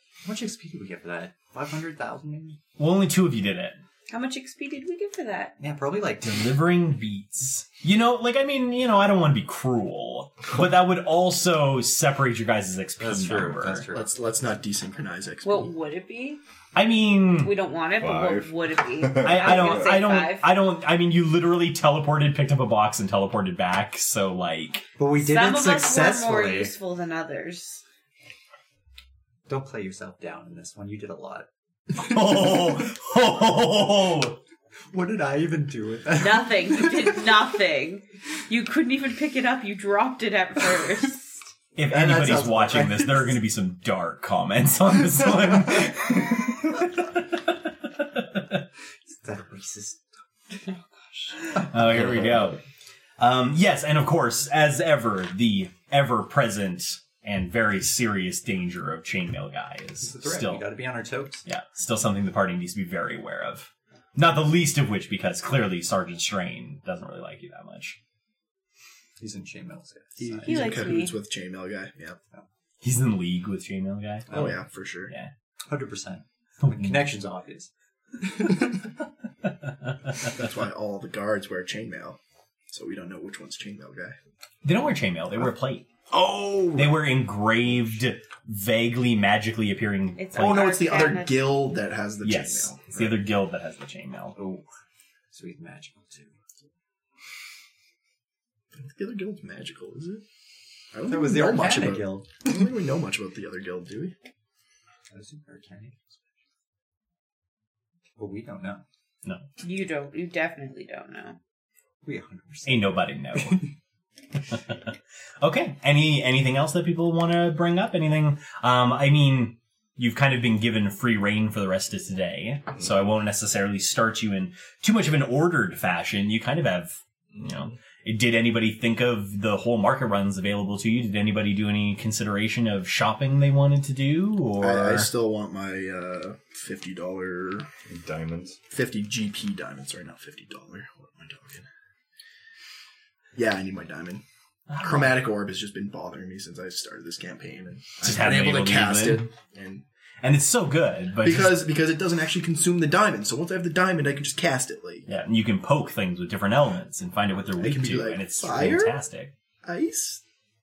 How much XP did we get for that? 500,000 maybe? Well, only two of you did it. How much XP did we get for that? Yeah, probably like. Delivering beats. You know, like I mean, you know, I don't want to be cruel, but that would also separate your guys' XP That's true. number. That's true. Let's let's not desynchronize XP. What would it be? I mean, We don't want it, but what Five. would it be? I, I I was don't, gonna say I don't, five. I don't. I mean, you literally teleported, picked up a box, and teleported back. So, like, But we did Some it of us were more successfully. useful than others. Don't play yourself down in this one. You did a lot. oh, oh, oh, oh. What did I even do with that? Nothing. You did nothing. You couldn't even pick it up. You dropped it at first. if that anybody's sounds watching right. this, there are going to be some dark comments on this one. Is that racist? Oh, here we go. Um, yes, and of course, as ever, the ever-present and very serious danger of chainmail guy It's is a threat. still, We gotta be on our toes. yeah, still something the party needs to be very aware of. Not the least of which, because clearly Sergeant Strain doesn't really like you that much. He's in chainmail. so it's uh, He, fine. he's in likes me. cahoots with chainmail guy. Yeah. He's in league with chainmail guy. Oh yeah, for sure. Yeah. 100%. The connection's obvious. That's why all the guards wear chainmail, so we don't know which one's chainmail guy. They don't wear chainmail; they wear plate. Oh. They wear engraved, vaguely magically appearing. It's plate. oh no, it's the other Arcana. guild that has the yes, chainmail. it's the other guild that has the chainmail. Oh, sweet magical too. The other guild's magical, is it? I don't That think was we the know much Arcana about. Guild. I don't think we know much about the other guild, do we? That was the Arcana Guild. Well, we don't know. You don't. You definitely don't know. We 100%. Ain't nobody know. okay. Any anything else that people want to bring up? Anything? Um, I mean, you've kind of been given free reign for the rest of today, so I won't necessarily start you in too much of an ordered fashion. You kind of have, you know. Did anybody think of the whole market runs available to you? Did anybody do any consideration of shopping they wanted to do, or I, I still want my uh, fifty dollar, Diamonds. fifty GP diamond. Sorry, not fifty dollar. What am I talking? Yeah, I need my diamond. Chromatic orb has just been bothering me since I started this campaign, and Just I've haven't been been able to able to cast use it. it. And and it's so good, but it's just- because because it doesn't actually consume the diamond, so once I have the diamond, I can just cast it like Yeah, and you can poke things with different elements and find out what they're They weak can be to, like and it's fire? fantastic. ice,